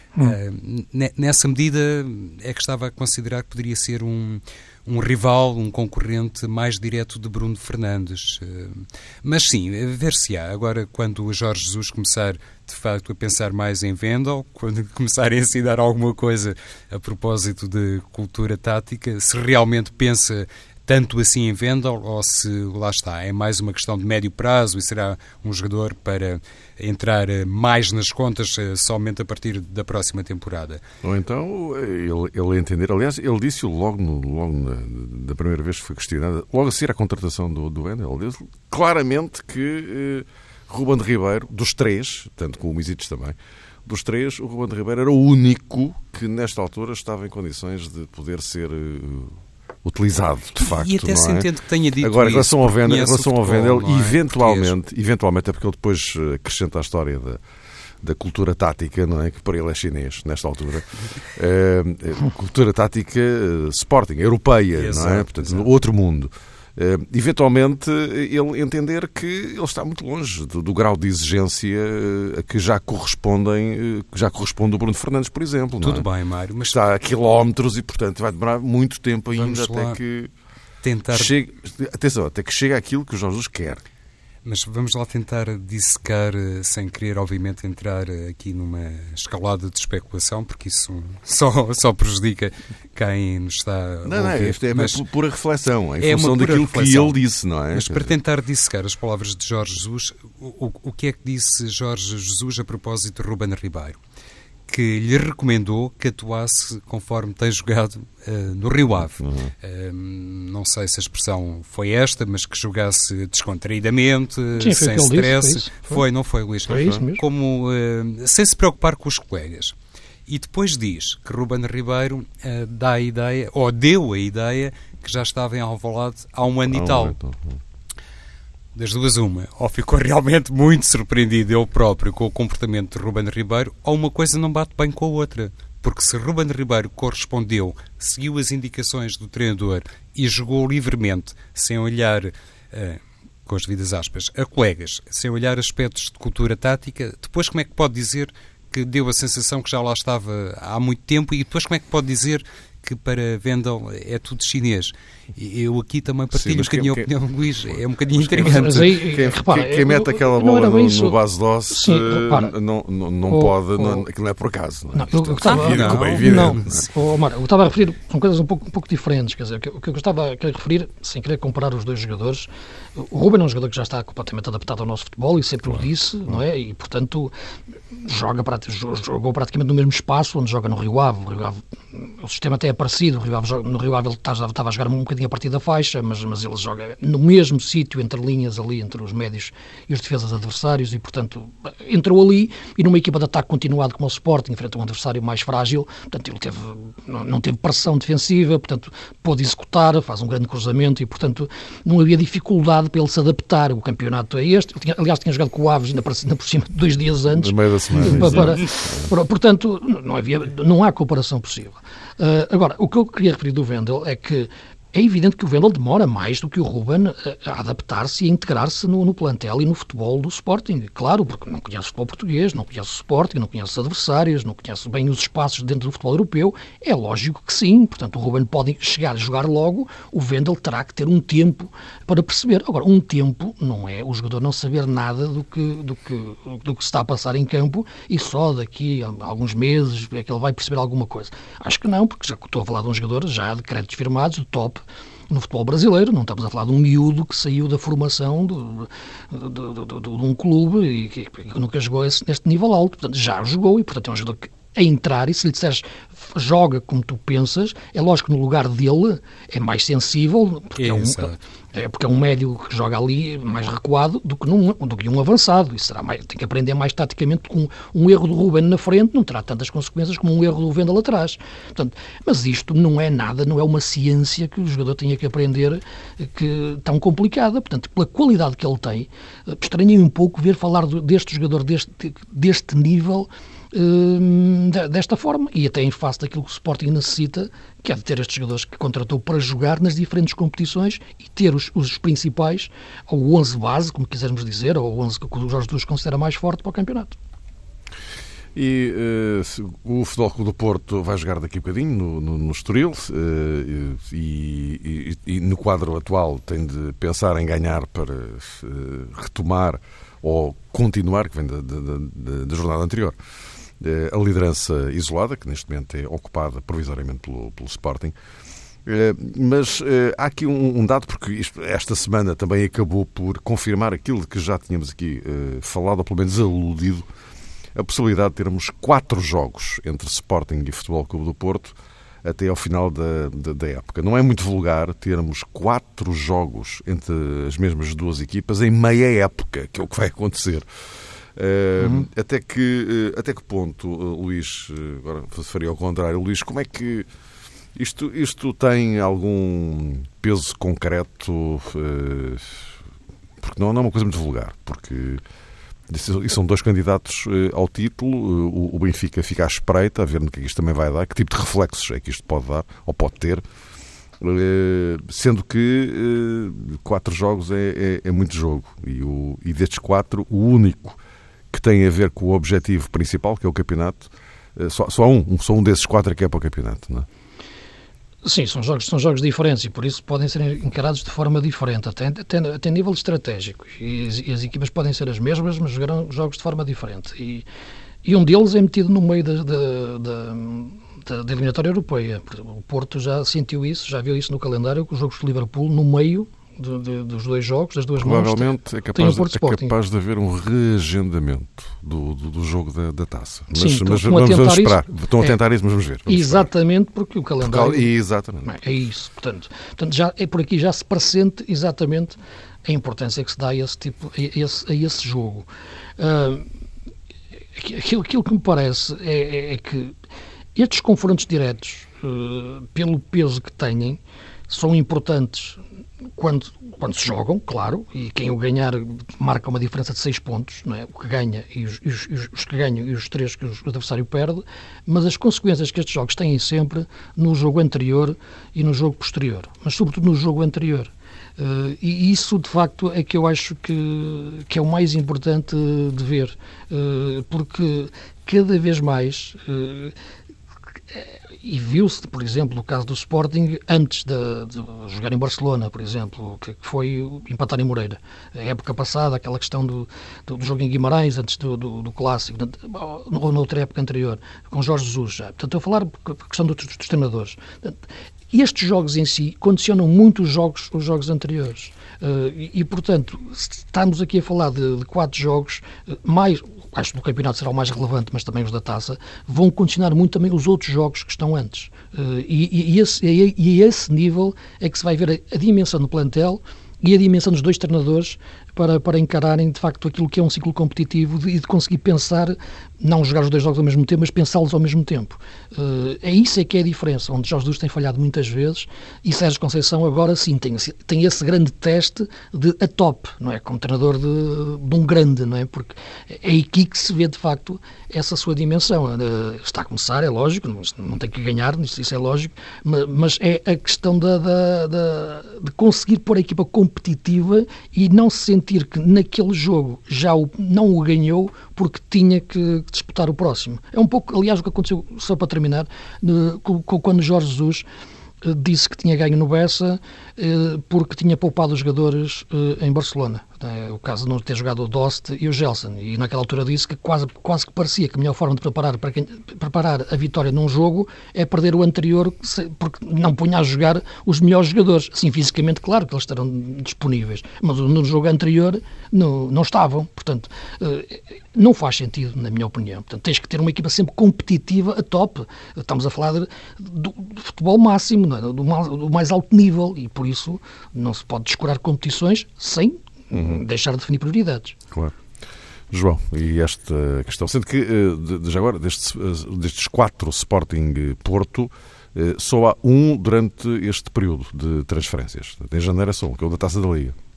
Hum. Uh, nessa medida é que estava a considerar que poderia ser um, um rival, um concorrente mais direto de Bruno Fernandes. Uh, mas sim, ver-se-á. Agora, quando o Jorge Jesus começar de facto a pensar mais em Vendel, quando começarem a ensinar alguma coisa a propósito de cultura tática, se realmente pensa tanto assim em Vendel ou se lá está, é mais uma questão de médio prazo e será um jogador para entrar eh, mais nas contas eh, somente a partir da próxima temporada. Ou então ele, ele entender, aliás, ele disse logo, no, logo na, da primeira vez que foi questionado, logo a seguir a contratação do, do Vendel, ele disse claramente que eh, Ruben de Ribeiro, dos três, tanto com o Misites também, dos três, o Ruben de Ribeiro era o único que nesta altura estava em condições de poder ser uh, utilizado, de facto. E até se é? entende que tenha dito Agora, em relação ao Vendel, em relação ao Vendel é? eventualmente, eventualmente, é porque ele depois eh, acrescenta a história da, da cultura tática, não é? Que para ele é chinês, nesta altura. É, cultura tática Sporting, europeia, exato, não é? Portanto, exato. outro mundo. Uh, eventualmente ele entender que ele está muito longe do, do grau de exigência uh, a que já correspondem, uh, que já corresponde o Bruno Fernandes, por exemplo. Tudo é? bem, Mário, mas está a quilómetros e portanto vai demorar muito tempo ainda até que tentar chegue, atenção, até que chegue aquilo que o Jorge Jesus quer. Mas vamos lá tentar dissecar, eh, sem querer, obviamente, entrar eh, aqui numa escalada de especulação, porque isso só, só prejudica quem nos está a Não, ouvir. não, isto é mas pura reflexão, em é função daquilo reflexão. que ele disse, não é? Mas para tentar dissecar as palavras de Jorge Jesus, o, o que é que disse Jorge Jesus a propósito de Ruben Ribeiro? Que lhe recomendou que atuasse conforme tem jogado uh, no Rio Ave. Uhum. Uh, não sei se a expressão foi esta, mas que jogasse descontraídamente, Sim, sem stress. Disse, foi, foi, não foi, Luís? Foi isso mesmo. Como, uh, sem se preocupar com os colegas. E depois diz que Ruben Ribeiro dá a ideia, ou deu a ideia, que já estava em Alvalade há um ano e tal. Então, das duas uma, ou ficou realmente muito surpreendido ele próprio com o comportamento de Ruben Ribeiro, ou uma coisa não bate bem com a outra. Porque se Ruben Ribeiro correspondeu, seguiu as indicações do treinador e jogou livremente, sem olhar, uh, com as devidas aspas, a colegas, sem olhar aspectos de cultura tática, depois como é que pode dizer que deu a sensação que já lá estava há muito tempo e depois como é que pode dizer que para Vendel é tudo chinês. Eu aqui também partilho Sim, um bocadinho a opinião do Luís, é um bocadinho intrigante. Mas aí, quem, repara, quem, quem mete aquela bola no, no base doce Sim, não, não, não oh, pode, oh, não, aquilo não é por acaso. Não, é? não, eu, estava, não, evidente, oh, eu estava a referir, são coisas um pouco, um pouco diferentes, quer dizer, o que eu gostava de referir, sem querer comparar os dois jogadores, o Ruben é um jogador que já está completamente adaptado ao nosso futebol e sempre o disse, não é? E, portanto, joga, jogou praticamente no mesmo espaço onde joga no Rio Ave. O, Rio Ave, o sistema até é parecido, Rio Ave, no Rio Ave ele estava a jogar um bocadinho a partir da faixa, mas, mas ele joga no mesmo sítio, entre linhas ali, entre os médios e os defesas adversários e, portanto, entrou ali e numa equipa de ataque continuado como o Sporting, enfrenta um adversário mais frágil, portanto, ele teve, não, não teve pressão defensiva, portanto, pôde executar, faz um grande cruzamento e, portanto, não havia dificuldade para ele se adaptar. O campeonato é este. Tinha, aliás, tinha jogado com o Aves ainda por, ainda por cima dois dias antes. meio da semana. Para, para, portanto, não, havia, não há comparação possível. Uh, agora, o que eu queria referir do Vendel é que é evidente que o Vendel demora mais do que o Ruben a adaptar-se e a integrar-se no, no, plantel e no futebol do Sporting. Claro, porque não conhece o futebol português, não conhece o Sporting, não conhece os adversários, não conhece bem os espaços dentro do futebol europeu. É lógico que sim. Portanto, o Ruben pode chegar a jogar logo, o Vendel terá que ter um tempo para perceber. Agora, um tempo não é o jogador não saber nada do que, do que, do que se está a passar em campo e só daqui a alguns meses é que ele vai perceber alguma coisa. Acho que não, porque já estou a falar de um jogador já de créditos firmados, de top, no futebol brasileiro. Não estamos a falar de um miúdo que saiu da formação de, de, de, de um clube e que, que nunca jogou esse, neste nível alto. Portanto, já jogou e, portanto, é um jogador que a entrar e se lhe disseres joga como tu pensas, é lógico que no lugar dele é mais sensível, porque é, um, é, porque é um médio que joga ali mais recuado do que, num, do que um avançado. Isso será mais, tem que aprender mais taticamente com um erro do Ruben na frente, não terá tantas consequências como um erro do Vendel atrás. Portanto, mas isto não é nada, não é uma ciência que o jogador tenha que aprender que tão complicada. Portanto, pela qualidade que ele tem, eh, estranhei um pouco ver falar deste jogador deste, deste nível desta forma e até em face daquilo que o Sporting necessita, que é de ter estes jogadores que contratou para jogar nas diferentes competições e ter os, os principais, ou o 11 base, como quisermos dizer, ou o 11 que o Jorge Jesus considera mais forte para o campeonato. E uh, o Futebol Clube do Porto vai jogar daqui a bocadinho no, no, no Estoril uh, e, e, e, no quadro atual tem de pensar em ganhar para uh, retomar ou continuar, que vem da, da, da jornada anterior, a liderança isolada, que neste momento é ocupada provisoriamente pelo, pelo Sporting. Mas há aqui um, dado, porque isto, esta semana também acabou por confirmar aquilo que já tínhamos aqui falado, ou pelo menos aludido, a possibilidade de termos quatro jogos entre Sporting e Futebol Clube do Porto até ao final da, da, da, época. Não é muito vulgar termos quatro jogos entre as mesmas duas equipas em meia época, que é o que vai acontecer. Uh, uhum. até, que, uh, até que ponto, uh, Luís, agora faria ao contrário, Luís, como é que isto, isto tem algum peso concreto? porque não, não é uma coisa muito vulgar, porque e são dois candidatos eh, ao título. Eh, o Benfica fica à espreita, a ver no que, é que isto também vai dar, que tipo de reflexos é que isto pode dar, ou pode ter. Eh, sendo que quatro jogos é, é, é muito jogo. E, o, e destes quatro, o único que tem a ver com o objetivo principal, que é o campeonato, só, só um, só um desses quatro é que é para o campeonato. Não é? Sim, são jogos, são jogos diferentes e por isso podem ser encarados de forma diferente, até, até, até nível estratégico. E, e, as equipas podem ser as mesmas, mas jogarão jogos de forma diferente. E, e um deles é metido no meio da, da, da, da, eliminatória europeia. O Porto já sentiu isso, já viu isso no calendário, com os jogos de Liverpool no meio de, de, dos dois jogos, das duas Provavelmente mãos. é capaz, de, é capaz de haver um reagendamento do, do, do jogo da, da, taça. Mas, Sim, mas vamos, vamos esperar. Isso, estão a é. tentar é, isso, mas vamos ver. Vamos exatamente, esperar. porque o calendário. Porque, exatamente. É, é isso. Portanto, portanto já, é por aqui já se pressente exatamente a importância que se dá a esse, tipo, a esse, a esse jogo. Uh, aquilo, aquilo que me parece é, é, é que estes confrontos diretos, uh, pelo peso que têm, são importantes quando, quando se jogam, claro, e quem o ganhar marca uma diferença de 6 pontos, não é? o que ganha e os, os, os que ganham e os três que o adversário perde, mas as consequências que estes jogos têm sempre no jogo anterior e no jogo posterior, mas sobretudo no jogo anterior. Uh, e isso, de facto, é que eu acho que, que é o mais importante de ver, uh, porque cada vez mais uh, e viu-se, por exemplo, no caso do Sporting, antes de, de, jogar em Barcelona, por exemplo, que foi empatar em Moreira. A época passada, aquela questão do, do, do jogo em Guimarães, antes do, do, do Clássico, ou noutra época anterior, com Jorge Jesus já. Portanto, eu a falar a questão dos, dos treinadores. Estes jogos em si condicionam muito os jogos, os jogos anteriores. Uh, e, e, portanto, estamos aqui a falar de, de quatro jogos, uh, mais acho que o campeonato será o mais relevante, mas também os da taça, vão condicionar muito também os outros jogos que estão antes. Uh, e, e, esse, e, a esse nível é que se vai ver a, a dimensão do plantel e a dimensão dos dois treinadores para, para encararem de facto aquilo que é um ciclo competitivo e de, de, conseguir pensar, não jogar os dois jogos ao mesmo tempo, mas pensá-los ao mesmo tempo. Uh, é isso é que é a diferença, onde Jorge Jesus tem falhado muitas vezes e Sérgio Conceição agora sim tem, tem esse grande teste de a top, não é? Como treinador de, de um grande, não é? Porque é aqui que se vê de facto essa sua dimensão. Uh, está a começar, é lógico, não, tem que ganhar, isso, é lógico, mas, é a questão da, da, da, de conseguir pôr a equipa competitiva e não se sentir que naquele jogo já o, não o ganhou porque tinha que disputar o próximo. É um pouco, aliás, o que aconteceu, só para terminar, quando Jorge Jesus eh, disse que tinha ganho no Bessa eh, porque tinha poupado os jogadores eh, em Barcelona. É o caso de não ter jogado o Dost e o Gelson. E naquela altura disse que quase, quase que parecia que a melhor forma de preparar, para quem, preparar a vitória num jogo é perder o anterior, porque não punha a jogar os melhores jogadores. Assim, fisicamente, claro que eles estarão disponíveis, mas no jogo anterior não, não estavam. Portanto, eh, não faz sentido, na minha opinião. Portanto, tens que ter uma equipa sempre competitiva a top. Estamos a falar de, do, futebol máximo, é? do, do mais alto nível, e por isso não se pode descurar competições sem uhum. deixar de definir prioridades. Claro. João, e esta questão, sendo que, eh, já agora, destes, eh, destes quatro Sporting Porto, eh, só há um durante este período de transferências. Em janeiro é só um, que é o da Taça da Liga.